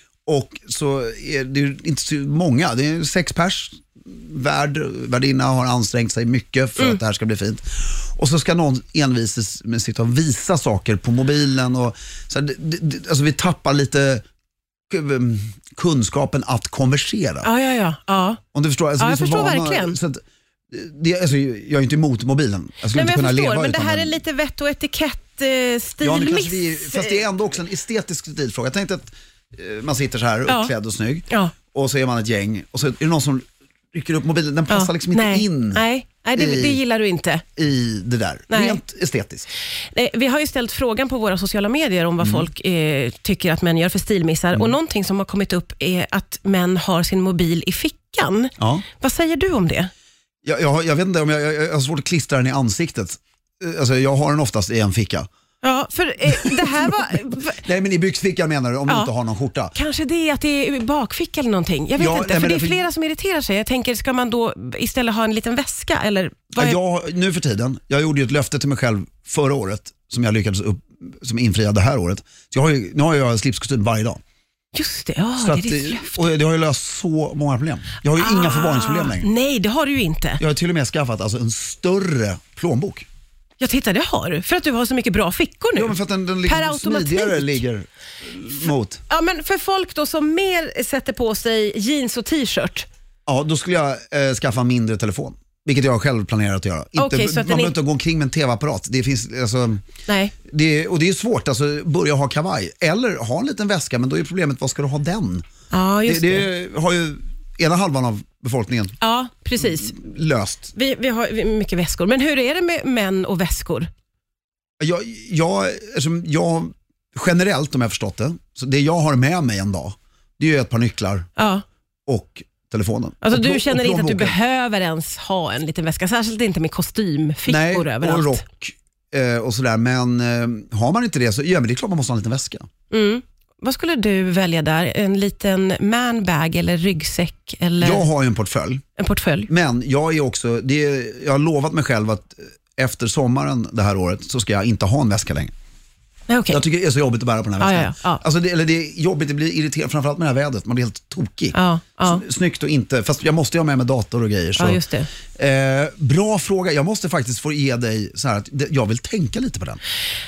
Och så är det ju inte så många, det är sex pers. Värd, värdinna har ansträngt sig mycket för att det här ska bli fint. Och så ska någon envisas med sitta och visa saker på mobilen. Och, så här, det, det- det, alltså vi tappar lite k- kunskapen att konversera. Ja, ja, ja. ja. Om du förstår? Alltså, Ja, vi jag är så förstår vana- verkligen. Så att, det, alltså, jag är inte emot mobilen. Jag skulle Nej, men inte jag kunna förstår, leva men det utan här den. är lite vett och etikett eh, Ja, nu stilmiss. kanske vi, fast det är ändå också en estetisk stilfråga. Jag tänkte att eh, man sitter så här Ja. uppklädd och snygg Ja. och så är man ett gäng och så är det någon som rycker upp mobilen. Den passar Ja, liksom inte nej, in Nej, nej det, i- det gillar du inte. i det där. Nej. Rent estetiskt. Nej, Vi har ju ställt frågan på våra sociala medier om vad Mm. folk eh, tycker att män gör för stilmissar och någonting som har kommit upp är att män har sin mobil i fickan. Ja. Vad säger du om det? Jag, jag, har- jag vet inte om jag, jag, jag har svårt att klistra den i ansiktet. Eh, Alltså, jag har den oftast i en ficka. Ja, för eh, det här var... v- Nej men i byxfickan menar du om du Ja. inte har någon skjorta. Kanske det är att det är bakficka eller någonting. Jag vet Ja, inte, nej, för men alltså- det är därför- flera som irriterar sig. Jag tänker, ska man då istället ha en liten väska eller? Vad är... Jag, nu för tiden, jag gjorde ju ett löfte till mig själv förra året som jag lyckades upp, som infria det här året. Så jag har ju, nu har jag slipskostym varje dag. Just det, ja, Så det är att, ditt eh, löfte. Ah. och det har ju löst så många problem. Jag har ju inga förvaringsproblem längre. Nej, det har du ju inte. Jag har till och med skaffat alltså, en större plånbok. Jag tittar, det har du. För att du har så mycket bra fickor nu. Ja, men för att den, den Per ligger automatik. smidigare ligger mot. Ja, men för folk då som mer sätter på sig jeans och t-shirt. Ja, då skulle jag eh, skaffa en mindre telefon. Vilket jag själv planerar att göra. Inte, Okej, så att den man behöver är- inte gå omkring med en TV-apparat. Det finns, alltså, Nej. det, är- och det är svårt, alltså, börja ha kavaj. Eller ha en liten väska, men då är problemet, vad ska du ha den? Ja, Det, just det. det har ju ena halvan av befolkningen Ja, precis. löst. Vi, vi har vi- mycket väskor. Men hur är det med män och väskor? Jag, jag, eftersom jag, generellt om jag förstått det, så det jag har med mig en dag, det är ju ett par nycklar Ja. och telefonen. Alltså, och, plå- du och känner inte att du plånboken. behöver ens ha en liten väska, särskilt inte med kostymfickor Nej, överallt. och rock eh, och sådär. Men eh, har man inte det så, ja men det är klart man måste ha en liten väska. Mm. Vad skulle du välja där? En liten manbag eller ryggsäck eller Jag har ju en portfölj, en portfölj? men jag är också, det är, jag har lovat mig själv att eh, efter sommaren det här året så ska jag inte ha en väska längre. Nej, okej. Jag tycker det är så jobbigt att bära på den här Ja, väskan. ja, ja. Alltså det, eller det är jobbigt, det blir irriterande, framförallt med det här vädret. Man blir helt tokig. Ja, ja. S- Snyggt och inte, fast jag måste ju ha med mig dator och grejer. Så. Ja, just Eh, bra fråga, jag måste faktiskt få ge dig så här att det- jag vill tänka lite på den.